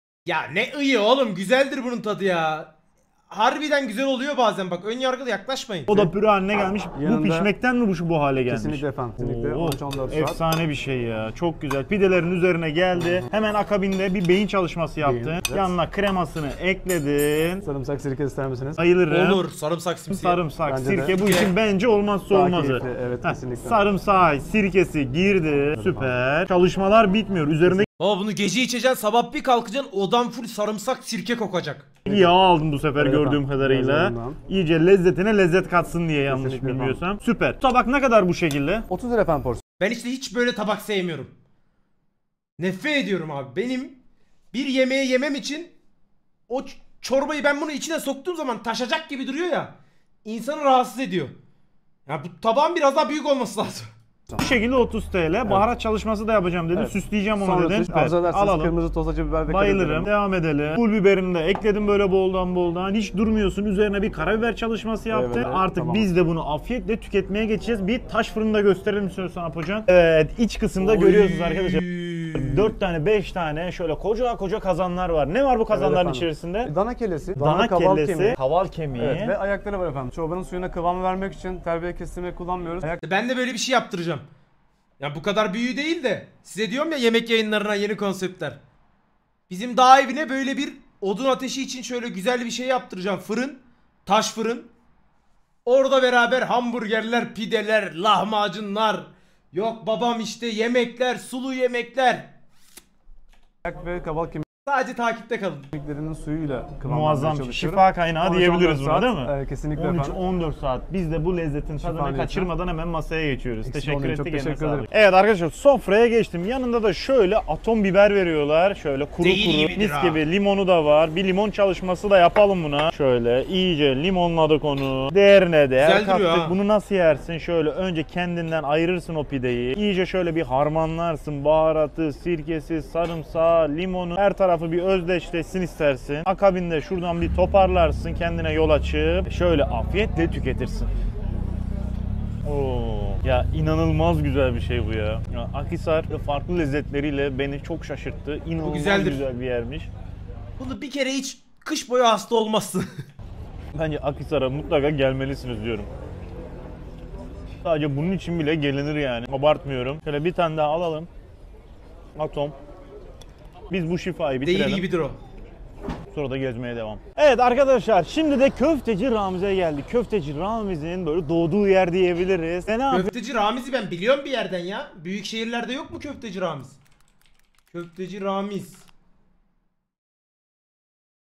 Ya ne iyi oğlum güzeldir bunun tadı ya. Harbiden güzel oluyor bazen bak ön yargılı yaklaşmayın. O da püre haline gelmiş. Bu Yanında- pişmekten mi bu şu bu hale gelmiş? Kesinlikle efendim. Kesinlikle Oo, 13-14 saat. Efsane bir şey ya. Çok güzel. Pidelerin üzerine geldi. Hemen akabinde bir beyin çalışması yaptın. evet. Yanına kremasını ekledin. Sarımsak sirke ister misiniz? Bayılırım. Olur sarımsak simsiye. Sarımsak, Bence sirke de. bu işin bence olmazsa Daha olmazı. keyifli, evet, Heh, kesinlikle. Sarımsak, sirkesi girdi. Süper. Çalışmalar bitmiyor. Üzerinde Baba bunu gece içeceksin sabah bir kalkacaksın odan full sarımsak sirke kokacak. Yağ aldım bu sefer Evet gördüğüm kadarıyla. yazarından. İyice lezzetine lezzet katsın diye yanlış Kesinlikle bilmiyorsam. Süper. Tabak ne kadar bu şekilde? 30 lira efendim porsiyon. Ben işte hiç böyle tabak sevmiyorum. Nefret ediyorum abi. Benim bir yemeği yemem için o çorbayı ben bunu içine soktuğum zaman taşacak gibi duruyor ya. İnsanı rahatsız ediyor. Ya bu tabağın biraz daha büyük olması lazım. Bu şekilde 30 TL. Baharat çalışması da yapacağım dedim. Evet. Süsleyeceğim onu Sonra dedim. dış- arzu ederseniz Alalım. kırmızı toz acı biber de Bayılırım. Devam edelim. Pul biberini de ekledim böyle boldan boldan. Hiç durmuyorsun. Üzerine bir karabiber çalışması yaptı. Evet, Artık tamam. biz de bunu afiyetle tüketmeye geçeceğiz. Bir taş fırında gösterelim istiyorsan Apocan. Evet iç kısımda görüyorsunuz arkadaşlar. 4 tane 5 tane şöyle koca koca kazanlar var. Ne var bu kazanların efendim. içerisinde? Dana kellesi, Dana, kaval kellesi, kemiği. kaval kemiği. Evet ve ayakları var efendim. Çorbanın suyuna kıvam vermek için terbiye kestirmeyi kullanmıyoruz. Ayak Ben de böyle bir şey yaptıracağım. Ya bu kadar büyüğü değil de size diyorum ya yemek yayınlarına yeni konseptler. Bizim dağ evine böyle bir odun ateşi için şöyle güzel bir şey yaptıracağım. Fırın, taş fırın. Orada beraber hamburgerler, pideler, lahmacunlar. Yok babam işte yemekler, sulu yemekler. Ve kaval Sadece takipte kalın. kemiklerinin suyuyla Muazzam çalışıyorum. Şifa kaynağı 13-14 diyebiliriz buna saat, değil mi? e, kesinlikle efendim. 13-14 saat. Biz de bu lezzetin tadını kaçırmadan hemen masaya geçiyoruz. Eksik teşekkür olmayın, ettik. çok eline teşekkür sağlık. ederim. Evet arkadaşlar sofraya geçtim. Yanında da şöyle atom biber veriyorlar. Şöyle kuru Değil kuru gibidir mis ha. gibi limonu da var. Bir limon çalışması da yapalım buna. Şöyle iyice limonladık onu. Değerine değer Güzel duruyor kattık. ha. Bunu nasıl yersin? Şöyle önce kendinden ayırırsın o pideyi. İyice şöyle bir harmanlarsın. Baharatı, sirkesi, sarımsağı, limonu her tarafı bir özdeşleşsin istersin. Akabinde şuradan bir toparlarsın kendine yol açıp şöyle afiyetle tüketirsin. Oo. Ya inanılmaz güzel bir şey bu ya. ya Akhisar farklı lezzetleriyle beni çok şaşırttı. İnanılmaz güzeldir. güzel bir yermiş. Bunu bir kere hiç kış boyu hasta olmazsın. Bence Akhisar'a mutlaka gelmelisiniz diyorum. Sadece bunun için bile gelinir yani. Abartmıyorum. Şöyle bir tane daha alalım. Atom. Biz bu şifayı bitirelim. Değil gibidir o. Sonra da gezmeye devam. Evet arkadaşlar şimdi de köfteci Ramiz'e geldik. Köfteci Ramiz'in böyle doğduğu yer diyebiliriz. E ne yapıyoruz? Köfteci Ramiz'i ben biliyorum bir yerden ya. Büyük şehirlerde yok mu köfteci Ramiz? Köfteci Ramiz.